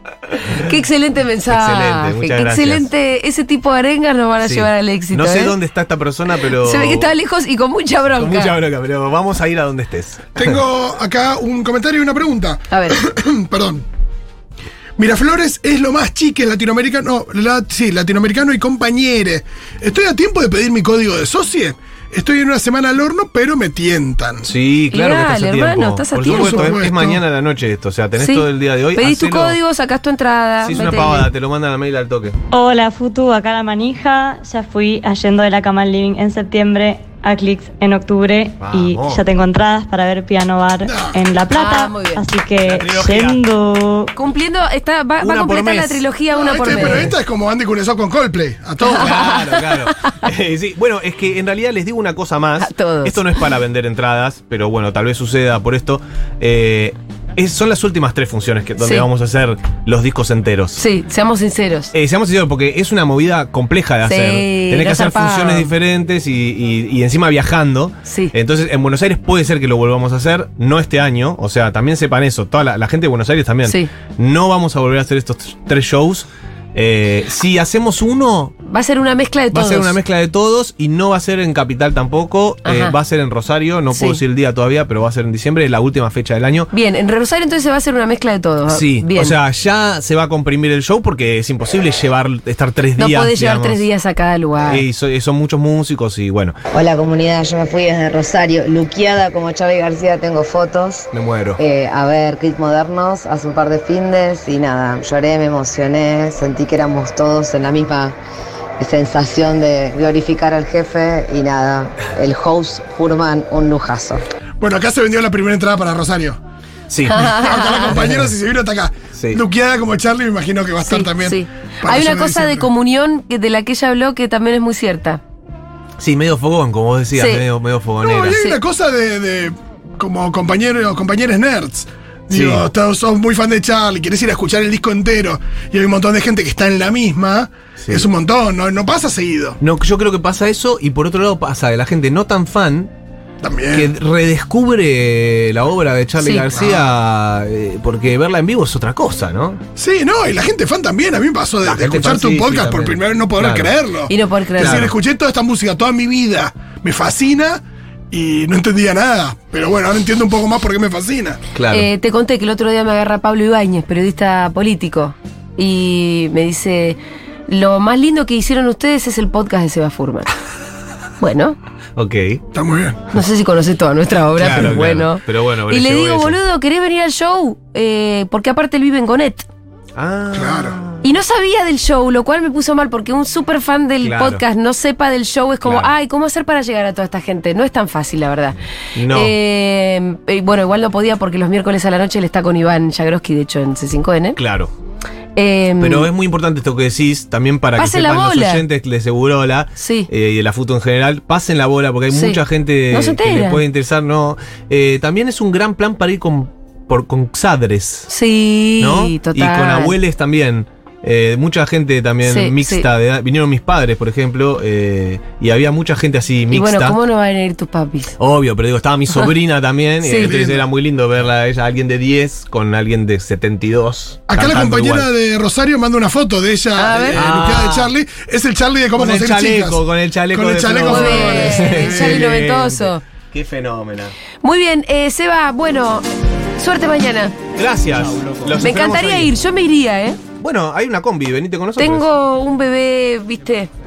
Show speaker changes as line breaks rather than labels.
Qué excelente mensaje.
Excelente, muchas
Qué
gracias.
excelente. Ese tipo de arengas nos van a
Sí.
llevar al éxito.
No sé
¿eh?
dónde está esta persona, pero.
Se ve que está lejos y con mucha bronca.
Con mucha bronca, pero vamos a ir a donde estés.
Tengo acá un comentario y una pregunta.
A ver.
Perdón. Miraflores es lo más chique latinoamericano. la- sí, latinoamericano y compañere. Estoy a tiempo de pedir mi código de socie. Estoy en una semana al horno, pero me tientan.
Sí, claro que estás
Dale,
a
hermano,
tiempo.
estás a
Por
tiempo.
supuesto, es, es
Supuesto.
mañana a la noche esto. O sea, tenés
Sí.
todo el día de hoy.
Pedís tu
hacelo.
código, sacás tu entrada.
Sí, es una
metele.
pavada, te lo mandan al mail al toque.
Hola Futu, acá la manija. Ya fui yendo de la cama al living en septiembre, a Clicks en octubre y
Vamos.
ya tengo entradas para ver Piano Bar en La
Ah,
Plata.
muy bien.
Así
La
que
trilogía.
yendo.
Cumpliendo, está, va, va
Una
a
por
completar la
mes.
trilogía una
No,
por
este- pero
mes.
esta es como Andy Cunesó con Coldplay. A todos.
Claro, claro. Eh, sí, Bueno, es que en realidad les digo una cosa
A
más.
todos.
Esto no es para vender entradas, pero bueno, tal vez suceda por esto. Eh, es- son las últimas tres funciones que, donde
Sí.
vamos a hacer los discos enteros.
Sí, seamos sinceros.
Eh, seamos sinceros, porque es una movida compleja de
Sí,
hacer. Tenés
era
que hacer
zarpado.
funciones diferentes y, y- y encima viajando.
Sí.
Entonces, en Buenos Aires puede ser que lo volvamos a hacer, no este año. O sea, también sepan eso. Toda la, la gente de Buenos Aires también.
Sí.
No vamos a volver a hacer estos t- tres shows. Eh, si hacemos uno,
Va a ser una mezcla de
Va
todos.
a ser una mezcla de todos y no va a ser en Capital tampoco. eh,
Ajá.
va a ser en Rosario, no
Sí.
puedo decir el día todavía, pero va a ser en diciembre, la última fecha del año.
Bien, en Rosario entonces va a ser una mezcla de todos.
Sí,
Ah, Bien.
o sea, ya se va a comprimir el show porque es imposible llevar, estar tres
no
días.
podés llevar
digamos.
tres días a cada lugar.
Y so- y son muchos músicos y bueno,
Hola comunidad, yo me fui desde Rosario, luqueada como Charlie García, tengo fotos.
me muero.
Eh, a ver, Kit Modernos, hace un par de findes y nada, lloré, me emocioné, sentí que éramos todos en la misma sensación de glorificar al jefe y nada, el host Furman, un lujazo.
Bueno, acá se vendió la primera entrada para Rosario.
Sí.
Acá, compañeros, y se vino hasta acá.
Sí.
Luqueada como Charlie, me imagino que va a estar
Sí,
también.
sí.
para
Hay
el
una
show
cosa de
diciembre.
comunión que- de la que ella habló que también es muy cierta.
sí, medio fogón, como vos decías,
Sí.
medio, medio fogonera.
No, y hay
Sí.
una cosa de, de- como compañeros, compañeros nerds.
Sí.
Digo, estás- sos muy fan de Charlie, quieres ir a escuchar el disco entero y hay un montón de gente que está en la misma.
Sí.
Es un montón, no, no pasa seguido.
No, yo creo que pasa eso y por otro lado pasa de la gente no tan fan
También.
que redescubre la obra de Charlie
Sí. Ah.
García eh, porque verla en vivo es otra cosa, ¿no?
Sí, no, y la gente fan también. A mí me pasó de,
La
de
gente
escuchar
fan,
tu
sí, sí,
podcast por
también.
primera vez y no poder
Claro.
creerlo.
Y no poder
Es
creerlo. Eh,
decir, escuché toda esta música toda mi vida, me fascina y no entendía nada. Pero bueno, ahora entiendo un poco más por qué me fascina.
Claro.
Eh, te conté que el otro día me agarra Pablo Ibáñez, periodista político, y me dice, lo más lindo que hicieron ustedes es el podcast de Seba Furman. Bueno,
ok.
Está muy bien.
no sé si conoces toda nuestra obra,
Claro,
pero,
claro,
bueno.
pero bueno,
Y
le
le
llegó
digo,
eso.
boludo, ¿querés venir al show? Eh, porque aparte él vive en Gonet.
Ah,
Claro.
Y no sabía del show, lo cual me puso mal, porque un super fan del
Claro.
podcast no sepa del show, es como,
Claro.
ay, ¿cómo hacer para llegar a toda esta gente? No es tan fácil, la verdad.
No.
Eh, eh, bueno, igual no podía porque los miércoles a la noche él está con Iván Jagroski, de hecho, en C5N.
Claro.
Eh,
Pero es muy importante esto que decís, también para
Pasen
que
la
sepan
bola.
los oyentes de Segurola
Sí.
eh, y de la foto en general, pasen la bola porque hay
Sí.
mucha gente
No se
que les
enteran.
puede interesar. No, Eh, también es un gran plan para ir con, por, con sadres,
Sí,
¿no?
total.
Y con abueles también. Eh, mucha gente también
Sí,
mixta. de edad. vinieron mis padres, por ejemplo, eh, y había mucha gente así
Y
mixta.
bueno, ¿cómo no van a ir tus papis?
Obvio, pero digo, estaba mi sobrina también,
Sí.
eh, entonces era muy lindo verla a ella, alguien de 10 con alguien de 72.
Acá la
cantando
compañera
igual.
de Rosario manda una foto de
A
ella,
ver.
eh, luqueada
Ah.
de Charlie. Es el Charlie de cómo
Con el
conseguir
chaleco,
chicas.
con el chaleco
Con el
de
chaleco.
flores.
de
Muy
flores.
bien, el chaleco.
Sí.
Charlie noventoso.
Qué fenómeno.
Muy bien, eh, Seba, bueno, suerte mañana.
Gracias. Los
Me
esperamos
encantaría
ahí.
ir, yo me iría, ¿eh?
Bueno, hay una combi, venite con nosotros.
Tengo un bebé, viste.